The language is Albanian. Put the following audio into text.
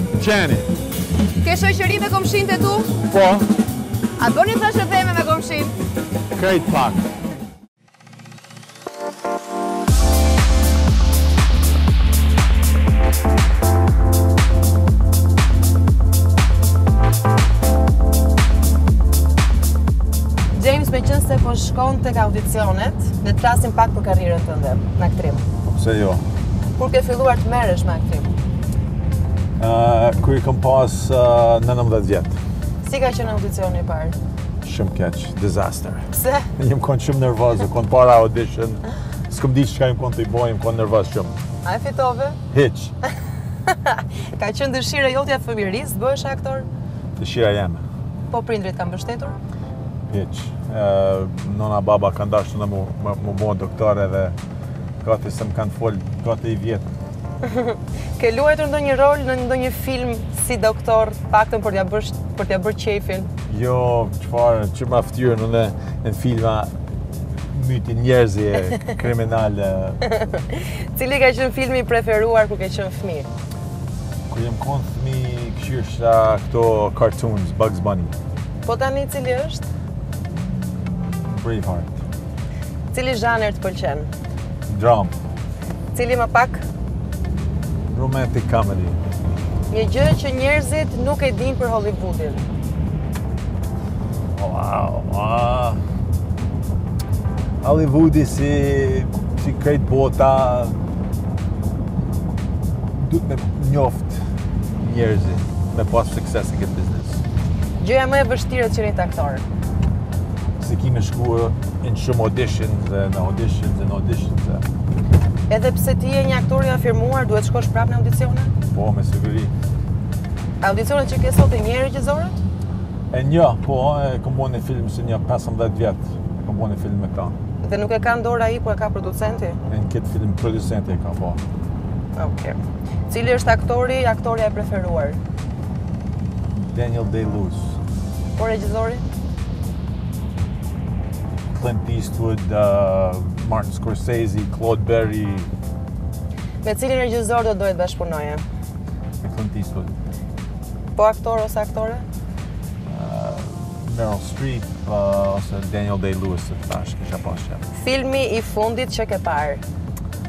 Qeni. Ke shoqëri me komshinjtë e tu? Po. A bëni thashetheme me komshinjtë? Krejt pak. po shkon tek audicionet, le të flasim pak për karrierën tënde në aktrim. Pse jo? Kur ke filluar të merresh me aktrim? Uh, kur i kom pas uh, në 19 vjetë. Si ka qenë audicioni i parë? Shumë keq, disaster. Pse? Jam kon shumë nervoz, kon para audition. S'kam di çka jam kon tuj bo, jam kon nervoz shumë. A e fitove? Hiç. ka qenë dëshira jote e fëmijërisë të bëhesh aktor? Dëshira jeme. Po prindërit të kanë mbështetur? Hiç. Ë, nona, baba kanë dashtë me m'u bo doktor edhe gati s'më kanë fol gati ni vjet Ke luajtur ndonjë rol në ndonjë film si doktor, paktën për t'ia bësh për t'ia bërë qejfin? Jo, çfarë, kom fytyrë në në filma myti njerëz e kriminal. Cili ka qenë filmi i preferuar kur ke qenë fëmijë? Kur jam kon fëmijë, kishsha këto cartoons Bugs Bunny. Po tani cili është? Braveheart. Cili zhanër të pëlqen? Dramë. Cili më pak? Romantic comedy. Një gjë që njerëzit nuk e dinë për Hollywoodin. Wow, wow. Hollywoodi si si krejt bota duhet me njoft njerëzit me pas sukses në këtë biznes. Gjëja më e vështirë si një aktor. se ki me shku në shumë audition dhe në audition dhe në audition dhe. Edhe pse ti je një aktor i afirmuar, duhet të shkosh prapë në audicione? Po, me siguri. Audicionin që ke sot, e njeh regjisorët? E njoh, po, e kom bo një film si një 15 vjetë, e kom bo një film me ta. Dhe nuk e ka n'dorë ai, po e ka producenti? E në këtë film producenti e ka po. Ok. Cili është aktori, aktorja e preferuar? Daniel Day-Lewis. Po regjizori? Clint Eastwood, uh, Martin Scorsese, Claude Berri. Me cilin regjizor do doje të bashkëpunoje? Me Clint Eastwood. Po aktor ose aktore? Uh, Meryl Streep uh, ose Daniel Day-Lewis, dashtë kisha pasë. Filmi i fundit që ke parë?